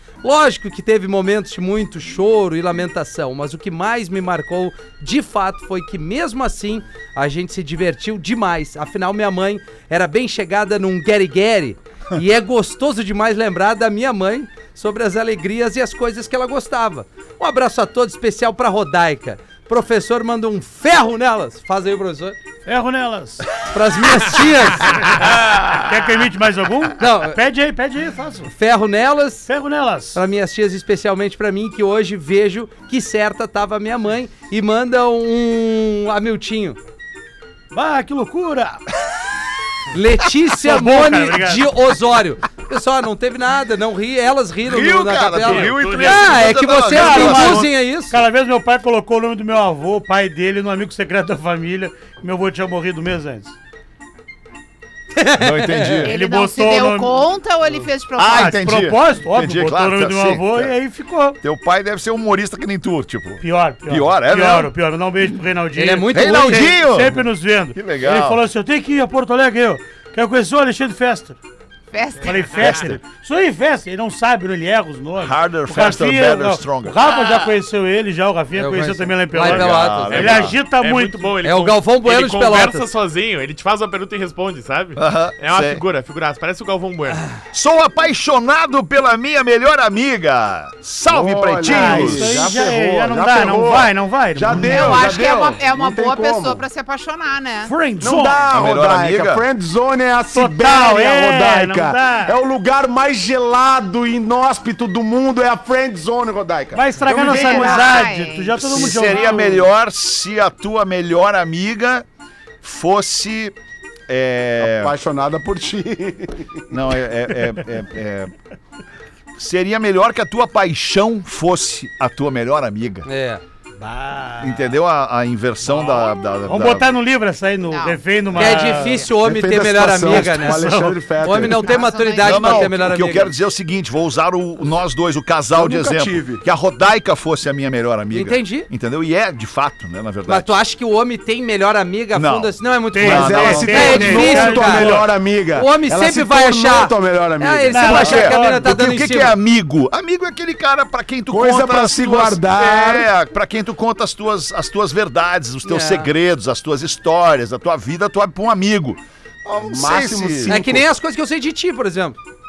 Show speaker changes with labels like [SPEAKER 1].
[SPEAKER 1] Lógico que teve momentos de muito choro e lamentação, mas o que mais me marcou de fato foi que, mesmo assim, a gente se divertiu demais. Afinal, minha mãe era bem chegada num guerigueri e é gostoso demais lembrar da minha mãe sobre as alegrias e as coisas que ela gostava. Um abraço a todos, especial pra Rodaica. Professor manda um ferro nelas. Faz aí, professor.
[SPEAKER 2] Erro nelas.
[SPEAKER 1] Pras minhas tias.
[SPEAKER 2] Quer que eu imite mais algum? Ah,
[SPEAKER 1] Não.
[SPEAKER 2] Pede aí, pede aí, eu faço.
[SPEAKER 1] Ferro nelas.
[SPEAKER 2] Ferro nelas.
[SPEAKER 1] Pra minhas tias, especialmente pra mim, que hoje vejo que certa tava minha mãe e manda um Hamiltinho.
[SPEAKER 2] Ah, que loucura.
[SPEAKER 1] Letícia
[SPEAKER 2] Tá bom, cara,
[SPEAKER 1] Mone
[SPEAKER 2] obrigado.
[SPEAKER 1] de Osório. Pessoal, não teve nada, não ri, elas riram
[SPEAKER 3] Riu,
[SPEAKER 1] no- na
[SPEAKER 3] cara,
[SPEAKER 1] capela.
[SPEAKER 3] tu riu e tu
[SPEAKER 1] Ah, é
[SPEAKER 3] tu
[SPEAKER 1] que
[SPEAKER 3] tava-
[SPEAKER 1] vocês
[SPEAKER 3] Cara,
[SPEAKER 1] produzem, é isso?
[SPEAKER 2] Cada vez meu pai colocou o nome do meu avô, o pai dele, no amigo secreto da família. Meu avô tinha morrido um mês antes.
[SPEAKER 3] Não entendi.
[SPEAKER 2] É.
[SPEAKER 4] Ele,
[SPEAKER 2] Ele
[SPEAKER 4] não
[SPEAKER 2] botou
[SPEAKER 4] se
[SPEAKER 2] o
[SPEAKER 4] deu
[SPEAKER 2] nome-
[SPEAKER 4] conta ou ele fez de
[SPEAKER 3] Ah,
[SPEAKER 4] propósito?
[SPEAKER 3] entendi.
[SPEAKER 2] de propósito, óbvio,
[SPEAKER 3] Entendi,
[SPEAKER 2] botou
[SPEAKER 3] claro,
[SPEAKER 2] o
[SPEAKER 5] tá
[SPEAKER 2] nome do meu
[SPEAKER 3] sim,
[SPEAKER 2] avô
[SPEAKER 3] claro.
[SPEAKER 2] e aí ficou.
[SPEAKER 3] Teu pai deve ser humorista que nem tu, tipo.
[SPEAKER 2] Pior, pior.
[SPEAKER 3] Pior, é
[SPEAKER 2] Pior,
[SPEAKER 3] mesmo?
[SPEAKER 2] pior. Dá um beijo pro Reinaldinho.
[SPEAKER 1] Ele é muito ruim.
[SPEAKER 3] Reinaldinho!
[SPEAKER 2] Sempre nos vendo.
[SPEAKER 3] Que legal.
[SPEAKER 2] Ele falou assim: eu tenho que ir a Porto Alegre, eu. Quero conhecer o Alexandre Fester.
[SPEAKER 4] Festa.
[SPEAKER 2] Falei, Fester. Isso aí, Fester. Ele não sabe, ele erra os nomes.
[SPEAKER 3] Harder,
[SPEAKER 2] O
[SPEAKER 3] faster,
[SPEAKER 2] Rafinha-
[SPEAKER 3] better,
[SPEAKER 2] não,
[SPEAKER 3] stronger.
[SPEAKER 2] O Rafa já conheceu ele, já. O Rafinha
[SPEAKER 1] Eu
[SPEAKER 2] conheceu
[SPEAKER 1] conheci.
[SPEAKER 2] também lá em
[SPEAKER 1] Lá em
[SPEAKER 2] Pelotas.
[SPEAKER 1] Pelotas,
[SPEAKER 2] Ele
[SPEAKER 1] é.
[SPEAKER 2] agita
[SPEAKER 5] É
[SPEAKER 2] muito.
[SPEAKER 5] muito bom. Ele
[SPEAKER 1] É o
[SPEAKER 5] con-
[SPEAKER 1] Galvão Bueno
[SPEAKER 5] ele
[SPEAKER 1] de
[SPEAKER 5] conversa
[SPEAKER 1] Pelotas.
[SPEAKER 5] sozinho, ele te faz uma pergunta e responde, sabe?
[SPEAKER 3] Aham,
[SPEAKER 5] é uma
[SPEAKER 3] sei.
[SPEAKER 5] figura, figuraça. Parece o Galvão Bueno.
[SPEAKER 3] Sou apaixonado pela minha melhor amiga. Salve,
[SPEAKER 6] Olha
[SPEAKER 2] Ah,
[SPEAKER 3] pretinhos!
[SPEAKER 2] isso aí
[SPEAKER 6] Já
[SPEAKER 2] já, é,
[SPEAKER 6] ferrou,
[SPEAKER 2] já não
[SPEAKER 6] já
[SPEAKER 2] dá,
[SPEAKER 6] ferrou.
[SPEAKER 2] não vai, não vai.
[SPEAKER 6] Já
[SPEAKER 2] não
[SPEAKER 6] deu,
[SPEAKER 4] Eu
[SPEAKER 6] já
[SPEAKER 4] acho que é
[SPEAKER 6] deu.
[SPEAKER 4] uma, é uma
[SPEAKER 6] Não tem
[SPEAKER 4] boa
[SPEAKER 6] como.
[SPEAKER 4] pessoa pra se apaixonar, né?
[SPEAKER 2] Friend
[SPEAKER 6] Não dá,
[SPEAKER 3] A melhor
[SPEAKER 6] Rodaica.
[SPEAKER 3] amiga.
[SPEAKER 6] Friendzone é a
[SPEAKER 2] Total,
[SPEAKER 6] Sibéria,
[SPEAKER 2] é, não dá.
[SPEAKER 6] Rodaica. É o lugar mais gelado e inóspito do mundo, é a Friendzone, Rodaica.
[SPEAKER 2] Vai estragar
[SPEAKER 6] Então me
[SPEAKER 2] nossa
[SPEAKER 6] vem com
[SPEAKER 4] essa.
[SPEAKER 2] amizade.
[SPEAKER 4] Ai.
[SPEAKER 2] Tu já todo mundo já
[SPEAKER 3] Seria
[SPEAKER 2] ouviu.
[SPEAKER 3] melhor se a tua melhor amiga fosse. é,
[SPEAKER 6] Apaixonada por ti.
[SPEAKER 3] Não, é, é- é- é- é- Seria melhor que a tua paixão fosse a tua melhor amiga.
[SPEAKER 1] É.
[SPEAKER 3] Entendeu a, a inversão da, da- da-
[SPEAKER 2] Ah. Vamos botar no livro essa aí, no
[SPEAKER 4] Não.
[SPEAKER 2] refém, numa...
[SPEAKER 1] Que é difícil o homem
[SPEAKER 6] Depende
[SPEAKER 1] ter
[SPEAKER 6] da
[SPEAKER 1] melhor
[SPEAKER 6] situação,
[SPEAKER 1] amiga,
[SPEAKER 6] tipo
[SPEAKER 1] né?
[SPEAKER 6] o Alexandre Fetter.
[SPEAKER 1] O homem não tem
[SPEAKER 4] Nossa,
[SPEAKER 1] maturidade
[SPEAKER 3] Não,
[SPEAKER 4] mas-
[SPEAKER 1] pra
[SPEAKER 3] não,
[SPEAKER 1] ter melhor
[SPEAKER 3] o que
[SPEAKER 1] amiga.
[SPEAKER 3] eu quero dizer é o seguinte, vou usar o, nós dois, o casal
[SPEAKER 6] Eu
[SPEAKER 3] de
[SPEAKER 6] nunca
[SPEAKER 3] exemplo.
[SPEAKER 6] tive.
[SPEAKER 3] Que a Rodaica fosse a minha melhor amiga.
[SPEAKER 1] Entendi.
[SPEAKER 3] Entendeu? E é, de fato, né, na
[SPEAKER 1] Mas
[SPEAKER 3] verdade.
[SPEAKER 1] tu acha que o homem tem melhor amiga?
[SPEAKER 3] Não.
[SPEAKER 1] Fundo assim, não é muito
[SPEAKER 2] Tem,
[SPEAKER 6] Mas
[SPEAKER 1] claro.
[SPEAKER 3] não,
[SPEAKER 6] ela
[SPEAKER 3] não.
[SPEAKER 6] se
[SPEAKER 1] É
[SPEAKER 6] tornou
[SPEAKER 1] difícil,
[SPEAKER 6] tua
[SPEAKER 1] cara.
[SPEAKER 6] melhor amiga.
[SPEAKER 1] O homem
[SPEAKER 6] Ela
[SPEAKER 1] sempre
[SPEAKER 6] se
[SPEAKER 1] vai
[SPEAKER 6] tornou
[SPEAKER 1] achar.
[SPEAKER 6] tua melhor amiga.
[SPEAKER 1] É, ele
[SPEAKER 2] Não,
[SPEAKER 1] sempre vai achar
[SPEAKER 3] é,
[SPEAKER 1] que a mina tá
[SPEAKER 3] porque
[SPEAKER 1] dando
[SPEAKER 3] o que,
[SPEAKER 1] em
[SPEAKER 3] que
[SPEAKER 1] cima.
[SPEAKER 3] é amigo? Amigo é aquele cara pra quem tu
[SPEAKER 6] Coisa
[SPEAKER 3] conta
[SPEAKER 6] pra
[SPEAKER 3] as
[SPEAKER 6] se
[SPEAKER 3] tuas-
[SPEAKER 6] guardar.
[SPEAKER 3] É, pra quem tu conta as tuas, as tuas verdades, os teus
[SPEAKER 1] É.
[SPEAKER 3] segredos, as tuas histórias, a tua vida, tu abre pra um amigo. Eu Não
[SPEAKER 6] Máximo
[SPEAKER 3] sei se...
[SPEAKER 1] É que nem as coisas que eu sei de ti, por exemplo.